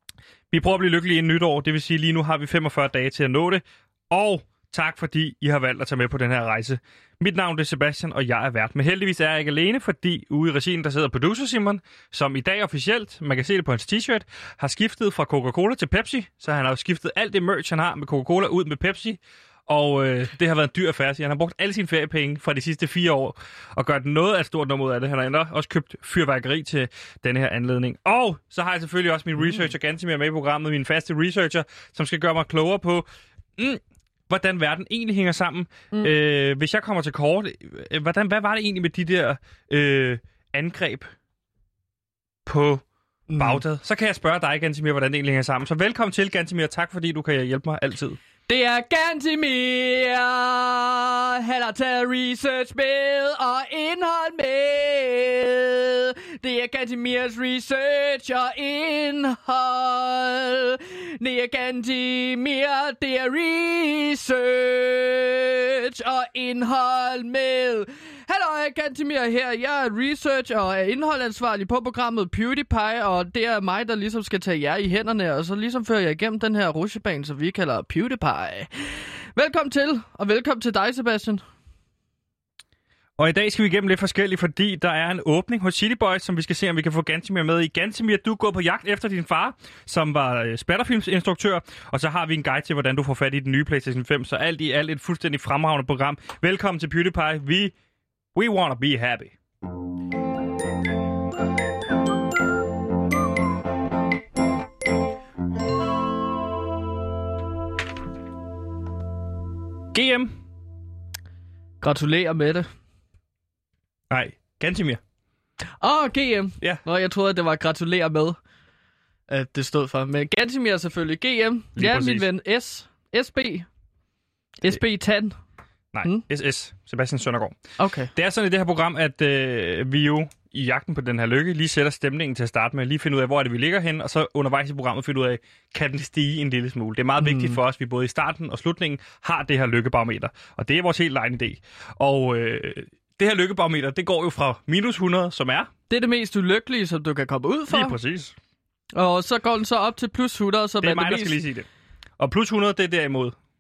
Vi prøver at blive lykkelige inden nytår, det vil sige lige nu har vi 45 dage til at nå det, og tak fordi I har valgt at tage med på den her rejse. Mit navn det er Sebastian, og jeg er vært. Men heldigvis er jeg ikke alene, fordi ude i regien, der sidder producer Simon, som i dag officielt, man kan se det på hans t-shirt, har skiftet fra Coca-Cola til Pepsi. Så han har jo skiftet alt det merch, han har med Coca-Cola ud med Pepsi. Og øh, det har været en dyr affære, siger han. har brugt alle sine feriepenge fra de sidste fire år, og gør noget af et stort nummer ud af det. Han har endda også købt fyrværkeri til denne her anledning. Og så har jeg selvfølgelig også min researcher Gansimir med i programmet, min faste researcher, som skal gøre mig klogere på, mm, hvordan verden egentlig hænger sammen. Mm. Øh, hvis jeg kommer til kort, øh, hvordan, hvad var det egentlig med de der øh, angreb på Mm. Bagdad? Så kan jeg spørge dig, Gansimir, hvordan det egentlig hænger sammen. Så velkommen til, Gansimir. Tak, fordi du kan hjælpe mig altid. Det er Gantimir. Han har taget research med og indhold med. Det er Gantimirs research og indhold. Det er Gantimir, det er research og indhold med. Hallo, Gantimir her. Jeg er research og er indholdansvarlig på programmet PewDiePie, og det er mig, der ligesom skal tage jer i hænderne, og så ligesom fører jeg igennem den her rushebane, som vi kalder PewDiePie. Velkommen til, og velkommen til dig, Sebastian. Og i dag skal vi igennem lidt forskelligt, fordi der er en åbning hos City Boys, som vi skal se, om vi kan få Gantimir med i. Gantimir, du går på jagt efter din far, som var øh, spatterfilmsinstruktør, og så har vi en guide til, hvordan du får fat i den nye PlayStation 5. Så alt i alt et fuldstændig fremragende program. Velkommen til PewDiePie. Vi, we wanna be happy. GM. Gratulerer med det. Nej, Gantimir. Åh, oh, GM. Ja. Nå, jeg troede, at det var gratulerer med, at det stod for. Men Gantimir selvfølgelig. GM. Lige ja, præcis. min ven. S. SB. SB Tan. Nej, Mm. mm. SS. Sebastian Søndergaard. Okay. Det er sådan i det her program, at øh, vi jo i jagten på den her lykke lige sætter stemningen til at starte med. Lige finde ud af, hvor er det, vi ligger hen, og så undervejs i programmet finde ud af, kan den stige en lille smule. Det er meget mm. vigtigt for os, at vi både i starten og slutningen har det her lykkebarometer. Og det er vores helt egen idé. Og øh, det her lykkebarometer, det går jo fra minus 100, som er... Det er det mest ulykkelige, som du kan komme ud Lige for. præcis. Og så går den så op til plus 100, som Det er mig, det, der mest, skal lige sige det. Og plus 100, det er derimod.